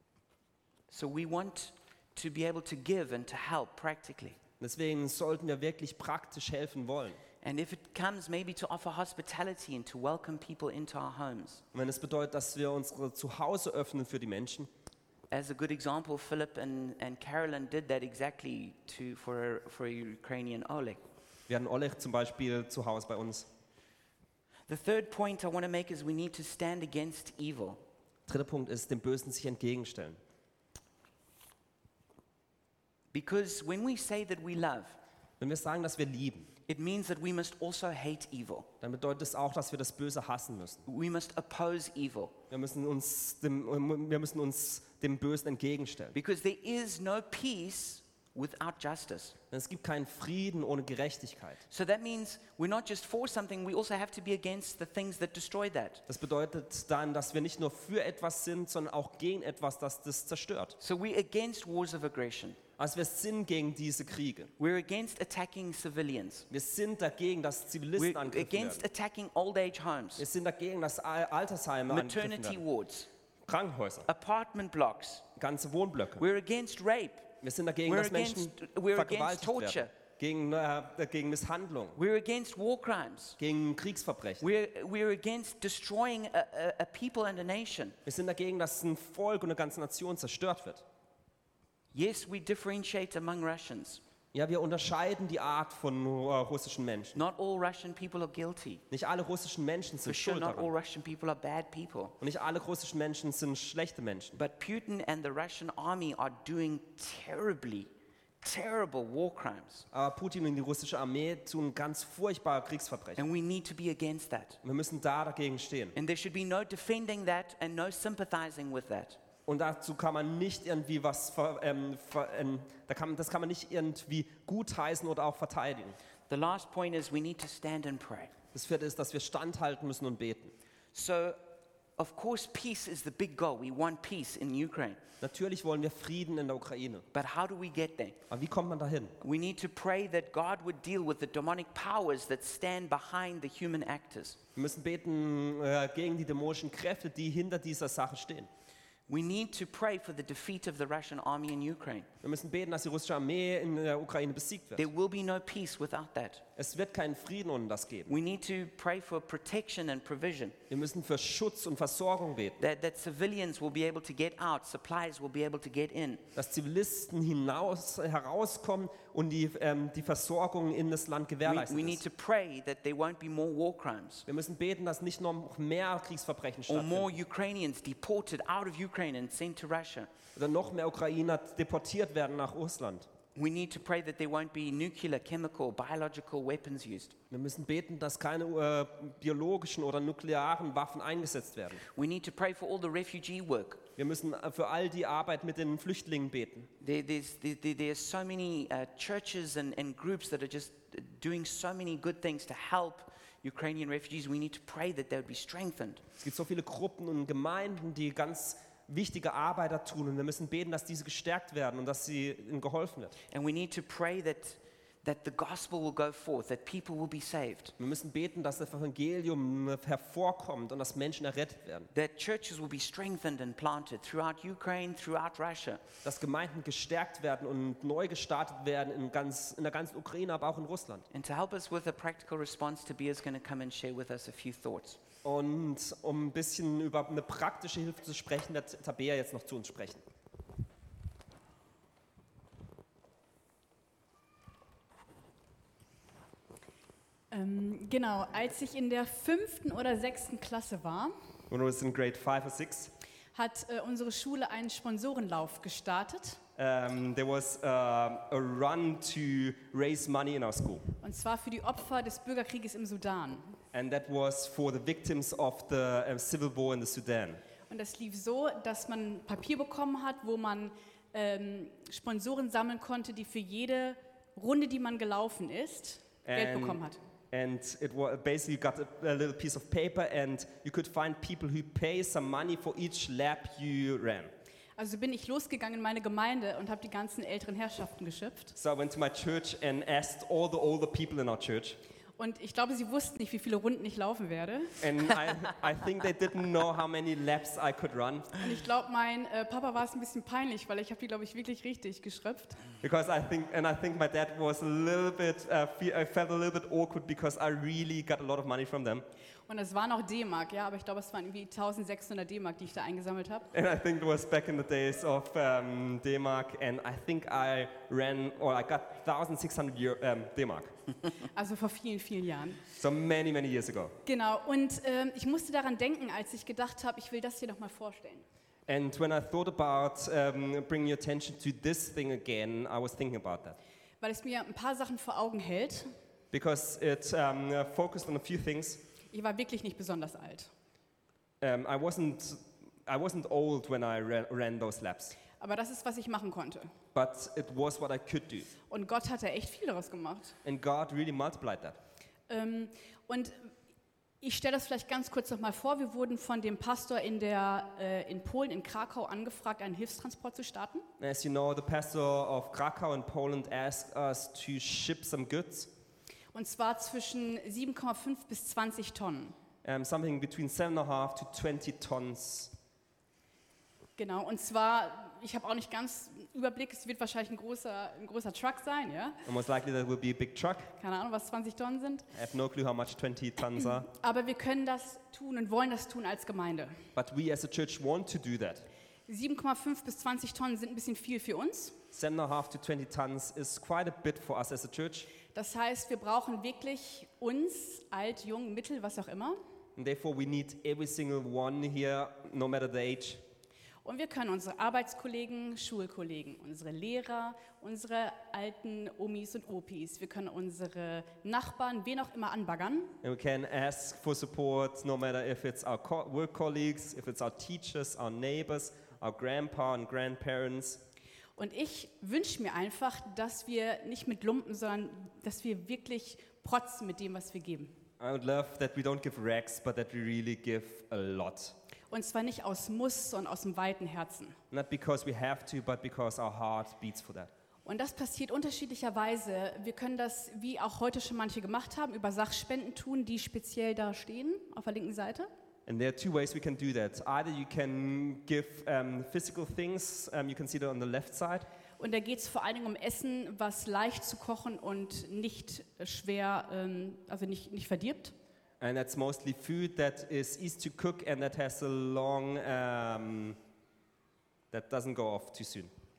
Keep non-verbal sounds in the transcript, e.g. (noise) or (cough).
So we want to be able to give and to help practically. Deswegen sollten wir wirklich praktisch helfen wollen. And if it comes maybe to offer hospitality and to welcome people into our homes. Und wenn es bedeutet, dass wir unsere Zuhause öffnen für die Menschen, As a good example, Philip and, and Carolyn did that exactly to, for, for Ukrainian Oleg. wir hatten Oleg zum Beispiel zu Hause bei uns. The third point I want to make is we need to stand against evil. Dritter Punkt ist, dem Bösen sich entgegenstellen. Because when we say that we love, Wenn wir sagen, dass wir lieben, it means that we must also hate evil. dann bedeutet es auch, dass wir das Böse hassen müssen. We must oppose evil. Wir müssen uns dem, wir müssen uns dem Bösen entgegenstellen. Because there is no peace without justice. Denn es gibt keinen Frieden ohne Gerechtigkeit. So that means we're not just for something, we also have to be against the things that destroy that. Das bedeutet dann, dass wir nicht nur für etwas sind, sondern auch gegen etwas, das das zerstört. So we're against wars of aggression. Also wir sind gegen diese Kriege. We're against attacking civilians. Wir sind dagegen, dass Zivilisten We're angegriffen against werden. attacking old age homes, Wir sind dagegen, dass Al- Altersheime angegriffen maternity werden. wards, Krankenhäuser, apartment blocks. ganze Wohnblöcke. We're against rape. Wir sind dagegen, We're dass Menschen against- we're against vergewaltigt torture. werden. Gegen, äh, gegen Misshandlung, We're against war crimes. gegen Kriegsverbrechen. We're, we're against destroying a, a, a people and a nation. Wir sind dagegen, dass ein Volk und eine ganze Nation zerstört wird. Yes, we differentiate among Russians. Ja, wir unterscheiden die Art von äh, russischen Menschen. Not all Russian people are guilty. Nicht alle russischen Menschen For sind sure, schuld not all daran. Russian people are bad people. Und nicht alle russischen Menschen sind schlechte Menschen. But Putin and the Russian army are doing terribly, terrible war crimes. Aber Putin und die russische Armee tun ganz furchtbare Kriegsverbrechen. And we need to be against that. Wir müssen da dagegen stehen. And there should be no defending that and no sympathizing with that. Und dazu kann man nicht irgendwie was, ver, ähm, ver, ähm, da kann, das kann man nicht irgendwie gutheißen oder auch verteidigen. The last point is we need to stand and pray. Das vierte ist, dass wir standhalten müssen und beten. So, of course, peace is the big goal. We want peace in Ukraine. Natürlich wollen wir Frieden in der Ukraine. But how do we get there? Aber wie kommt man dahin? We need to pray that God would deal with the demonic powers that stand behind the human actors. Wir müssen beten äh, gegen die dämonischen Kräfte, die hinter dieser Sache stehen. We need to pray for the defeat of the Russian army in Ukraine. Wir müssen beten, dass die russische Armee in der Ukraine besiegt There wird. will be no peace without that. Es wird keinen Frieden ohne das geben. We need to pray for protection and provision, Wir müssen für Schutz und Versorgung beten, that, that civilians will be able to get out, supplies will be able to get in. dass Zivilisten hinaus, herauskommen und die, ähm, die Versorgung in das Land We, gewährleistet we ist. need to pray that there won't be more war crimes Wir müssen beten, dass nicht noch mehr Kriegsverbrechen or more stattfinden Ukrainians deported out of Ukraine and sent to Russia. oder noch mehr Ukrainer deportiert werden nach Russland. We need to pray that there won't be nuclear, chemical, biological weapons used. Wir müssen beten, dass keine äh, biologischen oder nuklearen Waffen eingesetzt werden. We need to pray for all the refugee work. Wir müssen äh, für all die Arbeit mit den Flüchtlingen beten. There, there's, there, there- there's so many uh, churches and, and groups that are just doing so many good things to help Ukrainian refugees. We need to pray that they would be strengthened. Es gibt so viele Gruppen und Gemeinden, die ganz wichtige Arbeit da tun und wir müssen beten, dass diese gestärkt werden und dass sie ihnen geholfen wird. And we need to pray that, that the gospel will go forth, that people will be saved, Wir müssen beten, dass das Evangelium äh, hervorkommt und dass Menschen errettet werden, that churches will be strengthened and planted throughout Ukraine, throughout Russia, dass Gemeinden gestärkt werden und neu gestartet werden in, ganz, in der ganzen Ukraine, aber auch in Russland. And to help us with a practical response, Tobias is going to come and share with us a few thoughts. Und um ein bisschen über eine praktische Hilfe zu sprechen, wird Tabea jetzt noch zu uns sprechen. Ähm, genau, als ich in der fünften oder sechsten Klasse war, When I was in grade five or six, hat äh, unsere Schule einen Sponsorenlauf gestartet. um, there was uh, a run to raise money in our school. Und zwar für die Opfer des Bürgerkrieges im Sudan. And that was for the victims of the uh, civil war in the Sudan. Und das lief so, dass man Papier bekommen hat, wo man ähm, Sponsoren sammeln konnte, die für jede Runde, die man gelaufen ist, Geld bekommen hat. and it was basically you got a, a little piece of paper, and you could find people who pay some money for each lap you ran. Also bin ich losgegangen in meine Gemeinde und habe die ganzen älteren Herrschaften geschöpft. So I went to my church and asked all the older people in our church, Und ich glaube, sie wussten nicht, wie viele Runden ich laufen werde. and I, (laughs) I think they didn't know how many laps I could run Und ich glaube, mein äh, Papa war es ein bisschen peinlich, weil ich habe die, glaube ich, wirklich richtig geschröpft. because I think, and I think my dad was a little bit, uh, fe- I felt a little bit awkward because I really got a lot of money from them, (laughs) Und es waren auch D-Mark, ja, aber ich glaube, es waren irgendwie 1600 D-Mark, die ich da eingesammelt habe. and I think it was back in the days of um, D-mark, and I think I ran or I got 1,600 Euro, um, D-mark, Also vor vielen, vielen Jahren. so many many years ago. Genau, und ähm, ich musste daran denken, als ich gedacht habe, ich will das hier nochmal vorstellen. And when I thought about um, bringing your attention to this thing again, I was thinking about that Weil es mir ein paar Sachen vor Augen hält. because it um, uh, focused on a few things. Ich war wirklich nicht besonders alt. Um, I wasn't, I wasn't old when I ran, ran those laps, Aber das ist, was ich machen konnte. but it was what I could do, Und Gott hat da echt viel daraus gemacht. and God really multiplied that. Ähm, und ich stelle das vielleicht ganz kurz nochmal vor. Wir wurden von dem Pastor in, der, äh, in Polen, in Krakau, angefragt, einen Hilfstransport zu starten. As you know, the pastor of Krakow in Poland asked us to ship some goods, Und zwar zwischen 7,5 bis 20 Tonnen. um, something between seven and a half to 20 tons. Genau, und zwar, ich habe auch nicht ganz einen Überblick, es wird wahrscheinlich ein großer, ein großer Truck sein, ja? And most likely that will be a big truck. Keine Ahnung, was 20 Tonnen sind. I have no clue how much 20 tons are, Aber wir können das tun und wollen das tun als Gemeinde. but we as a church want to do that. 7,5 bis 20 Tonnen sind ein bisschen viel für uns. Seven and a half to 20 tons is quite a bit for us as a church, Das heißt, wir brauchen wirklich uns, alt, jung, mittel, was auch immer. and therefore we need every single one here, no matter the age. Und wir können unsere Arbeitskollegen, Schulkollegen, unsere Lehrer, unsere alten Omis und Opis, wir können unsere Nachbarn, wen auch immer anbaggern. And we can ask for support, no matter if it's our co- work colleagues, if it's our teachers, our neighbors, our grandpa and grandparents. Und ich wünsche mir einfach, dass wir nicht mit Lumpen, sondern dass wir wirklich protzen mit dem, was wir geben. I would love that we don't give rags, but that we really give a lot. Und zwar nicht aus Muss, sondern aus dem weiten Herzen. Not because we have to, but because our heart beats for that. Und das passiert unterschiedlicherweise. Wir können das, wie auch heute schon manche gemacht haben, über Sachspenden tun, die speziell da stehen, auf der linken Seite. And there are two ways we can do that. Either you can give um, physical things, um, you can see that on the left side, Und da geht es vor allen Dingen um Essen, was leicht zu kochen und nicht schwer, ähm, also nicht, nicht verdirbt. and that's mostly food that is easy to cook and that has a long um, that doesn't go off too soon